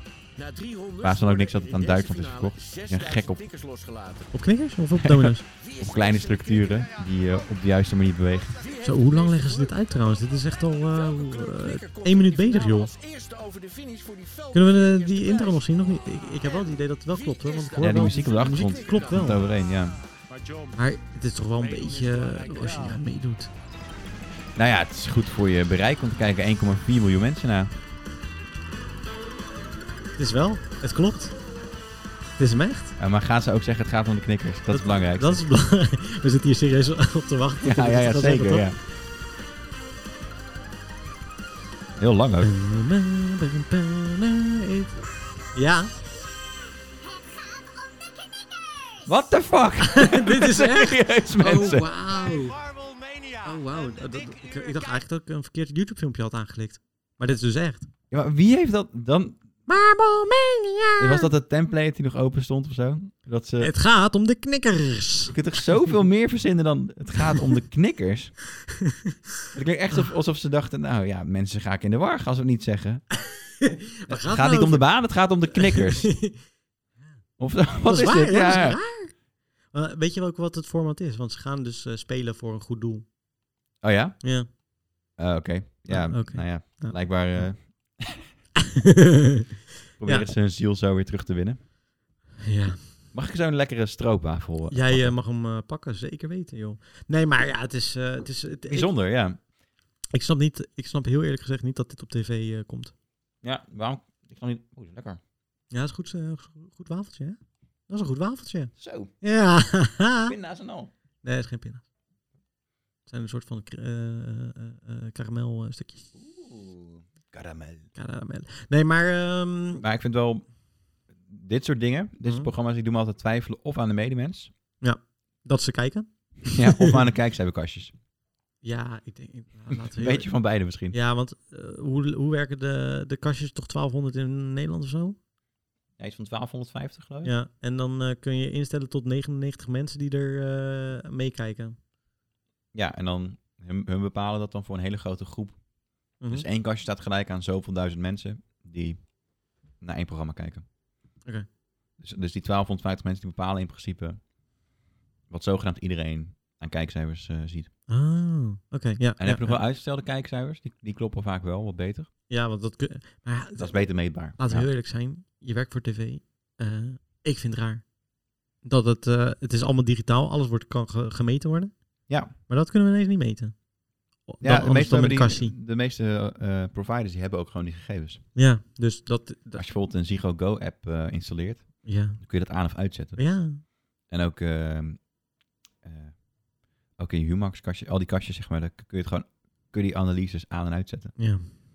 Na drie rondes Waar ze dan ook niks worden aan in deze Duitsland is finale verkocht. 6000 Ja, gek op. knikkers losgelaten. op knikkers of op domino's? Wie is Of kleine deze structuren die eh, op de juiste manier bewegen. knikker? Wie heeft Zo, hoe lang deze leggen ze dit geluk? uit trouwens? Dit is echt al eh, Welke hoe, club eh, knikker komt in één minuut die bezig, finale joh. als eerste over de finish voor die veldwedstrijd Kunnen we eh, eerste die intro prijs? nog zien? Nog niet? Ik, ik heb wel het idee dat het wel klopt, hoor. Want ik hoor Ja, die wel- muziek op de achtergrond. muziek klopt Komt wel. overeen, ja. Maar het is toch wel een beetje... eh, als je daar meedoet. Nou ja, het is goed voor je bereik, want er kijken 1,4 miljoen mensen naar. Het is wel. Het klopt. Het is hem echt. Eh, maar gaan ze ook zeggen, het gaat om de knikkers. Dat is belangrijk. Dat is belangrijk. We zitten hier serieus op te wachten. tot ja, we ja, dit ja, gaan zeggen, toch? zeker, ja. Heel lang ook. Ja, What the fuck? dit is echt. Serieus, Oh, mensen. wauw. Oh, wauw. Dat- dat- Ik, ik dacht eigenlijk dat ik een verkeerd YouTube-filmpje had aangeklikt. Maar dit is dus echt. Ja, maar wie heeft dat dan... Marblemania! Was dat het template die nog open stond of zo? Dat ze... Het gaat om de knikkers. Je kunt toch zoveel meer verzinnen dan het gaat om de knikkers? Het klinkt echt alsof- alsof ze dachten, nou ja, mensen ga ik in de war als we het niet zeggen. Waar Het gaat niet om de baan, het gaat om de knikkers. Of wat is, waar, dit? Ja, dat Ja, is raar. Maar weet je ook wat het format is? Want ze gaan dus eh, spelen voor een goed doel. Oh ja? Ja. Eh, Oké. Ja, Ah, oké. nou ja. Ja. Blijkbaar eh, proberen Ja. ze hun ziel zo weer terug te winnen. ja. Mag ik zo'n lekkere stroopwafel? eh, Jij eh, mag hem eh, pakken, zeker weten, joh. Nee, maar ja, het is... eh, het is het, ik- Bijzonder, ja. Ik snap, niet, ik snap heel eerlijk gezegd niet dat dit op tv eh, komt. Ja, waarom? Ik kan niet... Oeh, lekker. Ja, dat is goed, eh, goed wafeltje, hè? Dat is een goed wafeltje. Zo, Ja. pinda's en al. nee, het is geen pinda. Het zijn een soort van eh eh, eh, karamel eh, stukjes. Oeh, karamel. Karamel. Nee, maar... ehm, Maar ik vind wel, dit soort dingen, dit soort Mhm. programma's, die doen me altijd twijfelen of aan de medemens. dat ze kijken? Ja, of aan de kijkcijferkastjes. Ja, ik denk... ik- nou, laten Een we heel- beetje van beide misschien. Ja, want eh, hoe, hoe werken de, de kastjes? Toch 1200 in Nederland of zo? Hij is van 1250 geloof ik. Ja, en dan eh, kun je instellen tot 99 mensen die er eh, meekijken. Ja, en dan hun, hun bepalen dat dan voor een hele grote groep. Mhm. Dus één kastje staat gelijk aan zoveel duizend mensen die naar één programma kijken. Oké. Dus, dus die 1250 mensen die bepalen in principe wat zogenaamd iedereen aan kijkcijfers eh, ziet. Ah, oké. ja, En ja, heb je nog ja. wel uitgestelde kijkcijfers? Die, die kloppen vaak wel wat beter. Ja, want dat kun Maar ja, Dat is beter meetbaar. laten we Ja. heel eerlijk zijn. Je werkt voor tv. Eh, ik vind het raar. Dat het... eh, het is allemaal digitaal. Alles wordt, kan ge- gemeten worden. Ja. Maar dat kunnen we ineens niet meten. O- Ja, dan, de anders meeste, dan met een hebben kassie. die, de meeste eh, providers die hebben ook gewoon die gegevens. Ja, dus dat... Als dat je bijvoorbeeld een Ziggo Go app eh, installeert, ja. dan kun je dat aan of uitzetten. Ja. En ook, eh, eh, ook in je Humax kastje, al die kastjes zeg maar, dan kun je het gewoon, kun je die analyses aan en uitzetten. Ja.